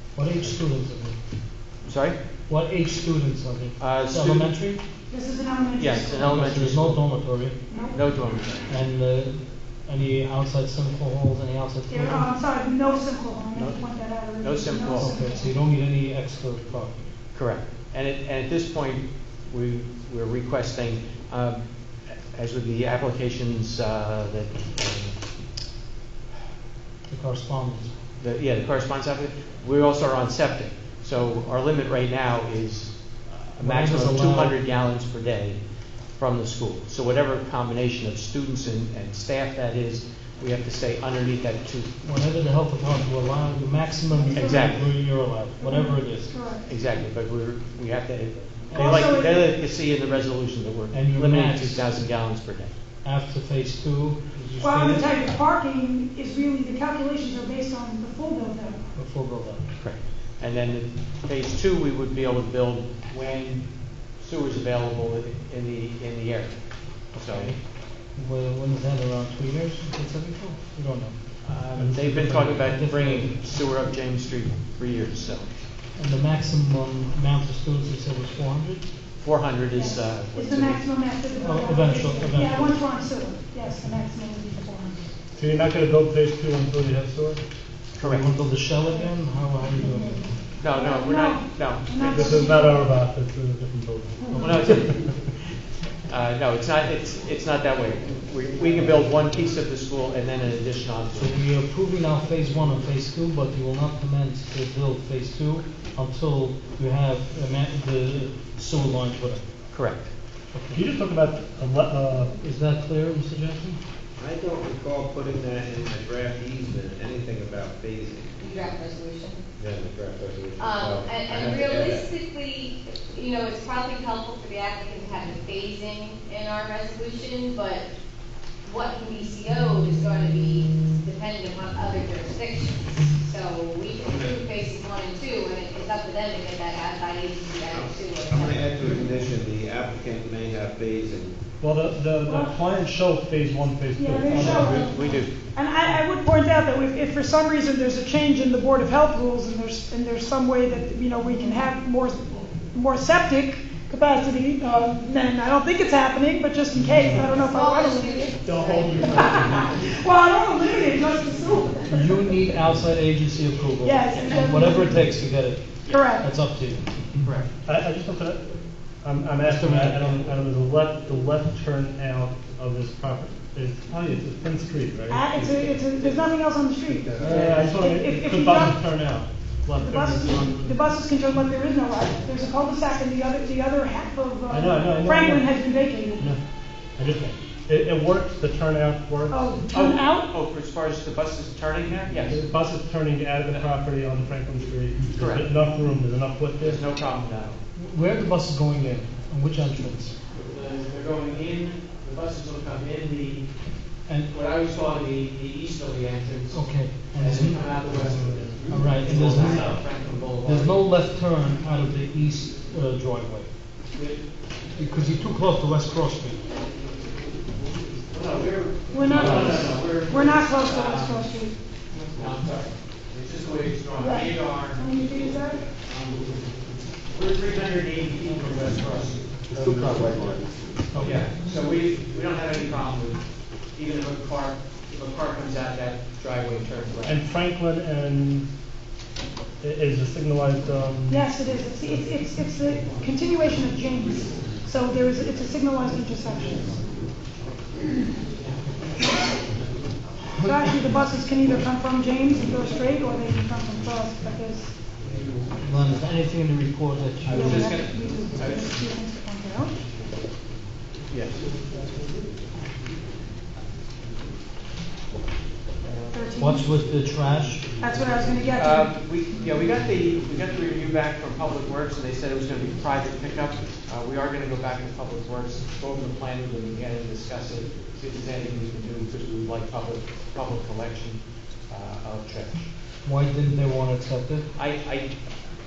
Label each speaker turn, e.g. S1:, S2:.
S1: What age students are they?
S2: sorry?
S1: What age students are they?
S2: Uh,
S1: It's
S2: student-
S1: Elementary?
S3: This is an elementary.
S2: Yes,
S3: school.
S2: an elementary
S1: There's no
S2: school.
S1: dormitory,
S3: No,
S2: No dormitory.
S1: and, uh, any outside simple halls, any outside
S3: there,
S1: community?
S3: oh, I'm sorry, no simple, I meant to
S2: No-
S3: point that out.
S2: no simple.
S1: Okay, so you don't need any extra property.
S2: Correct. And at, and at this point, we, we're requesting, um, as with the applications, uh, that, um,
S1: The correspondence.
S2: the, yeah, the correspondence application, we also are on septic. So our limit right now is a maximum of
S1: Whatever's
S2: two
S1: allowed.
S2: hundred gallons per day from the school. So whatever combination of students and, and staff that is, we have to stay underneath that two,
S1: Whenever the health department will allow, the maximum
S2: Exactly.
S1: you're allowed, whatever it is.
S3: Correct.
S2: exactly, but we're, we have to, they
S3: Also,
S2: like,
S3: it-
S2: they like to see in the resolution that we're
S1: And your
S2: limiting
S1: max.
S2: two thousand gallons per day.
S1: After phase two, did you
S3: Well, I'm gonna
S1: state
S3: tell you,
S1: it?
S3: parking is really, the calculations are based on the full build out.
S1: Before build-up.
S2: Correct. And then in phase two, we would be able to build when sewer's available in- in the, in the area. So,
S1: Well, when is that, around two years, it's every four, we don't know.
S2: um, they've been talking about bringing sewer up James Street for years, so
S1: And the maximum amount of students, you said was four hundred?
S2: four hundred is, uh.
S3: It's
S2: what's
S3: the
S2: in it.
S3: maximum after the.
S1: Oh, eventual-
S3: Yeah,
S1: eventual.
S3: once we're on sewer, yes, the maximum would be four hundred.
S4: So you're not gonna build phase two until you have sewer?
S2: Correct.
S1: You want to build a shell again, how, how are you doing it?
S2: No, no, we're not, no.
S3: We're not-
S4: This is not our lot, this is a different building.
S2: Well, no, it's- Uh, no, it's not, it's, it's not that way. We, we can build one piece of the school and then an addition on
S1: So
S2: to it.
S1: we are approving now phase one and phase two, but you will not commence to build phase two until you have the ma- the sewer lines with it.
S2: Correct.
S4: Can you just talk about, a le- uh,
S1: Is that clear, Mr. Jackson?
S5: I don't recall putting that in my draft easement, anything about phasing,
S6: You draft resolution.
S5: yeah, the draft resolution.
S6: Um,
S5: So, Oh, I
S6: and, and
S5: have to add that.
S6: realistically, you know, it's probably helpful for the applicant to have the phasing in our resolution, but what can be CO'd is going to be dependent upon other jurisdictions. So we can approve phases one and two, and it- it's up to them to get that out by agency added to it.
S5: I'm gonna add to a condition, the applicant may have phasing.
S4: well, the, the, the client show phase one, phase two.
S3: Yeah, they show it.
S2: We do.
S3: And I, I would point out that if, if for some reason there's a change in the Board of Health rules and there's, and there's some way that, you know, we can have more, more septic capacity, uh, then I don't think it's happening, but just in case, I don't know if I want to limit it.
S4: Don't hold your
S3: Well, I don't want to limit it, just the sewer.
S1: You need outside agency approval.
S3: Yes,
S1: And
S3: exactly.
S1: whatever it takes to get it,
S3: Correct.
S1: that's up to you.
S2: Correct.
S4: I, I just want to, I'm, I'm asking, I I don't, I don't know, the left, the left turn out of this property, is, oh, it's a thin street, right?
S3: Uh, it's a, it's a, there's nothing else on the street.
S4: Yeah, I just want,
S3: If- if- if
S4: the
S3: you
S4: buses
S3: don't-
S4: turn out,
S3: The
S4: left turn is
S3: buses, the
S4: on.
S3: buses can turn, but there is no right. There's a cul-de-sac and the other, the other half of
S4: I know, I know, I
S3: uh,
S4: know.
S3: Franklin has been vacated.
S4: No, I just, it, it works, the turnout works.
S3: Oh, turn out?
S2: Oh, as far as the buses turning there?
S4: The
S2: Yes.
S4: bus is turning out of the property on Franklin Street.
S2: Correct.
S4: There's enough room, there's enough width there.
S2: There's no problem now.
S1: Where are the buses going in, and which entrance?
S2: They're going in, the buses will come in the,
S1: And,
S2: what I was calling the, the easterly entrance.
S1: okay. And
S2: And
S1: there's
S2: then come
S1: n-
S2: out the westerly.
S1: All right, and there's
S2: It's
S1: no,
S2: out Franklin Boulevard.
S1: there's no left turn out of the east uh, driveway,
S2: Well,
S1: because you're too close to West Cross Street.
S2: No, we're,
S3: We're not,
S2: No, no, no, we're-
S3: we're not close to West Cross Street.
S2: no, I'm sorry. It's just the way it's drawn.
S3: Right.
S2: Radar,
S3: How many feet is that?
S2: we're three hundred and eighty feet from West Cross Street.
S1: Okay.
S2: Yeah, so we, we don't have any problem with, even if a car, if a car comes out that driveway and turns
S4: And
S2: right.
S4: Franklin and, i- is a signalized, um.
S3: Yes, it is. It's, it's, it's, it's the continuation of James. So there is, it's a signalized intersection. So actually, the buses can either come from James and go straight, or they can come from Cross, but there's.
S1: Len, is there anything in the report that you?
S2: I was just gonna-
S3: You have
S2: I
S3: to-
S2: was-
S3: you have to point it out.
S2: Yes.
S3: 13.
S1: What's with the trash?
S3: That's what I was gonna get
S2: Uh,
S3: to.
S2: we, yeah, we got the, we got the review back from Public Works, and they said it was gonna be private pickup. Uh, we are gonna go back to Public Works, go over the plan with them again and discuss it, see if there's anything we can do, because we would like public, public collection, uh, of trash.
S1: Why didn't they want to accept it?
S2: I, I,